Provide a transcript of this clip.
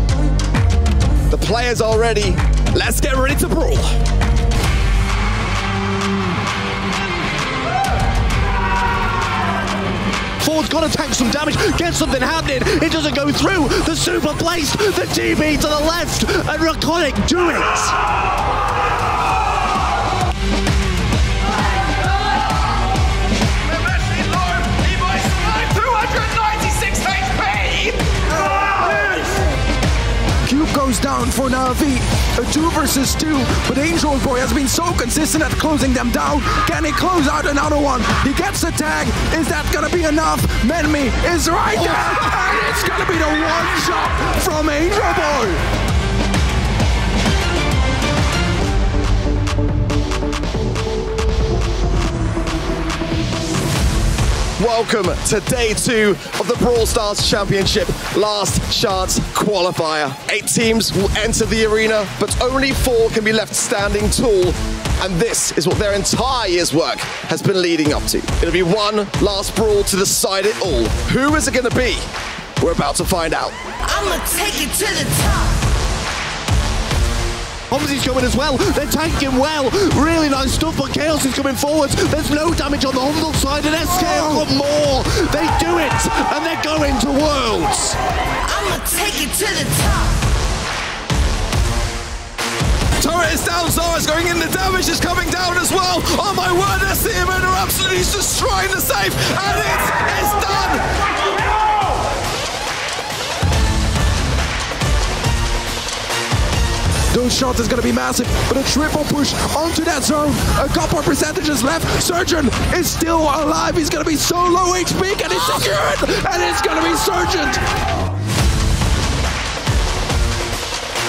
The players are ready. Let's get ready to brawl. Ford's got to tank some damage, get something happening. It doesn't go through. The super placed, the DB to the left, and Raconic do it. Down for Navi. A two versus two, but Angel Boy has been so consistent at closing them down. Can he close out another one? He gets the tag. Is that gonna be enough? Menmi is right there, and it's gonna be the one shot from Angel Boy. Welcome to day two of the Brawl Stars Championship Last Chance Qualifier. Eight teams will enter the arena, but only four can be left standing tall. And this is what their entire year's work has been leading up to. It'll be one last brawl to decide it all. Who is it going to be? We're about to find out. I'ma take it to the top. Homsy's coming as well. They're tanking well. Really nice stuff, but Chaos is coming forwards. There's no damage on the Humble side, and SK have oh. got more. They do it, and they're going to Worlds. I'ma take it to the top. Turret is down, Zara's going in, the damage is coming down as well. Oh my word, SCM are absolutely destroying the safe, and it is done. Those shots is gonna be massive, but a triple push onto that zone. A couple percentages left. Surgeon is still alive. He's gonna be so low HP. Can he secure it? And it's gonna be Surgeon.